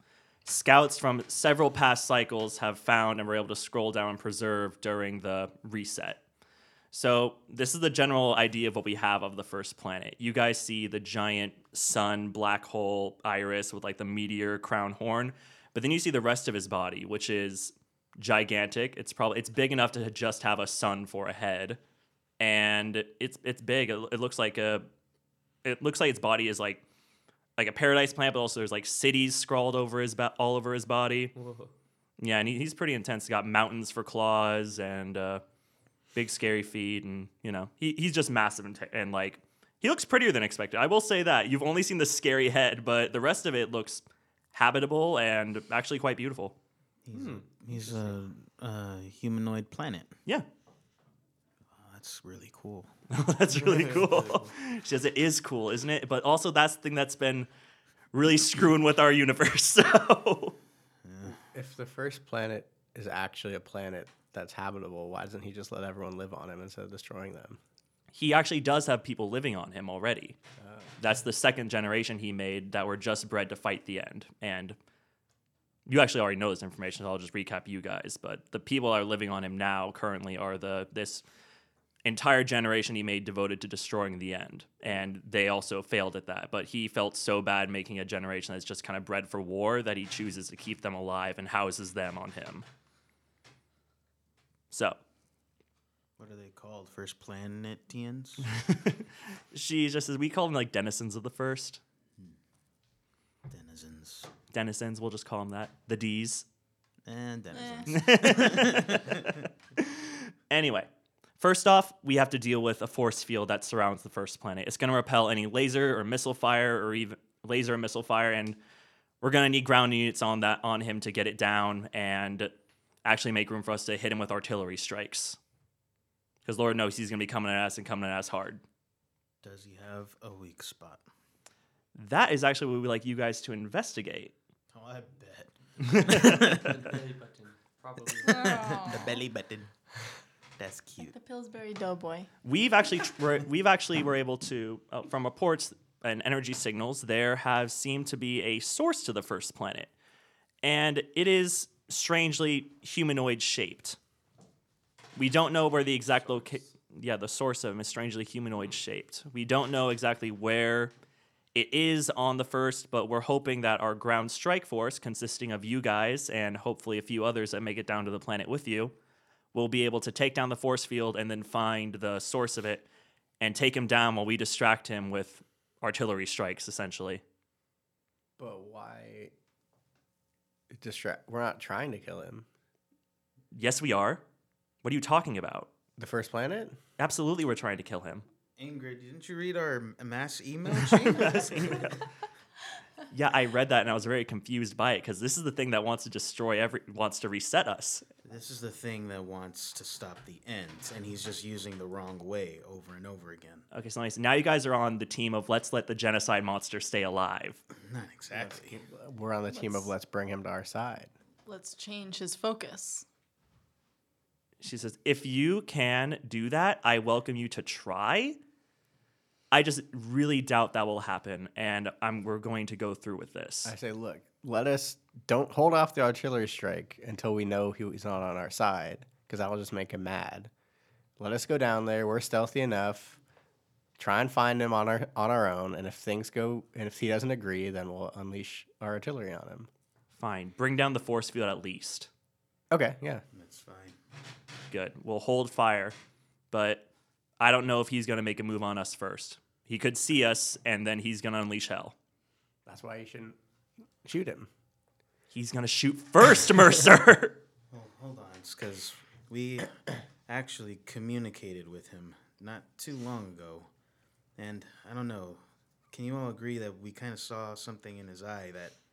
scouts from several past cycles have found and were able to scroll down and preserve during the reset." So this is the general idea of what we have of the first planet. You guys see the giant sun, black hole, iris with like the meteor crown horn, but then you see the rest of his body, which is gigantic. It's probably it's big enough to just have a sun for a head, and it's it's big. It, it looks like a it looks like its body is like like a paradise planet, but also there's like cities scrawled over his ba- all over his body. Whoa. Yeah, and he, he's pretty intense. He's got mountains for claws and uh, big scary feet, and you know he, he's just massive and, t- and like he looks prettier than expected. I will say that you've only seen the scary head, but the rest of it looks habitable and actually quite beautiful. He's, he's a, a humanoid planet. Yeah, Oh, that's really cool. that's really cool. she says it is cool, isn't it? But also that's the thing that's been really screwing with our universe. So if the first planet is actually a planet that's habitable, why doesn't he just let everyone live on him instead of destroying them? he actually does have people living on him already. That's the second generation he made that were just bred to fight the end. And you actually already know this information, so I'll just recap you guys. But the people that are living on him now currently are the this entire generation he made devoted to destroying the end. And they also failed at that. But he felt so bad making a generation that's just kind of bred for war that he chooses to keep them alive and houses them on him. So What are they called? First planetians? she just says we call them like denizens of the first. denizens. denizens. We'll just call them that. The D's. And denizens. Anyway, first off, we have to deal with a force field that surrounds the first planet. It's going to repel any laser or missile fire, or even laser and missile fire, and we're going to need ground units on that on him to get it down and actually make room for us to hit him with artillery strikes. Because Lord knows he's going to be coming at us and coming at us hard. Does he have a weak spot? That is actually what we would like you guys to investigate. Oh, I bet. Probably. the Belly button. That's cute. Oh, Pillsbury Doughboy. we've actually tr- were, we've actually were able to uh, from reports and energy signals there have seemed to be a source to the first planet, and it is strangely humanoid shaped. We don't know where the exact location. Yeah, the source of them is strangely humanoid shaped. We don't know exactly where it is on the first, but we're hoping that our ground strike force, consisting of you guys and hopefully a few others that make it down to the planet with you, will be able to take down the force field and then find the source of it and take him down while we distract him with artillery strikes, essentially. But why? Distract. We're not trying to kill him. Yes, we are. What are you talking about? The first planet. Absolutely, we're trying to kill him. Ingrid, didn't you read our m- mass email chain? Yeah, I read that and I was very confused by it because this is the thing that wants to destroy every wants to reset us. this is the thing that wants to stop the ends, and he's just using the wrong way over and over again. Okay, so nice. Now you guys are on the team of let's let the genocide monster stay alive. Not exactly. We're on the team of let's bring him to our side. Let's change his focus. She says, if you can do that, I welcome you to try. I just really doubt that will happen, and I'm we're going to go through with this. I say, look, let us don't hold off the artillery strike until we know who is not on our side, because that will just make him mad. Let us go down there. We're stealthy enough. Try and find him on our on our own, and if things go and if he doesn't agree, then we'll unleash our artillery on him. Fine, bring down the force field at least. Okay, yeah. That's fine. Good, we'll hold fire, but I don't know if he's going to make a move on us first. He could see us, and then he's going to unleash hell. That's why you shouldn't shoot him. He's going to shoot first, Mercer. Well, hold on, it's because we actually communicated with him not too long ago, and I don't know. Can you all agree that we kind of saw something in his eye that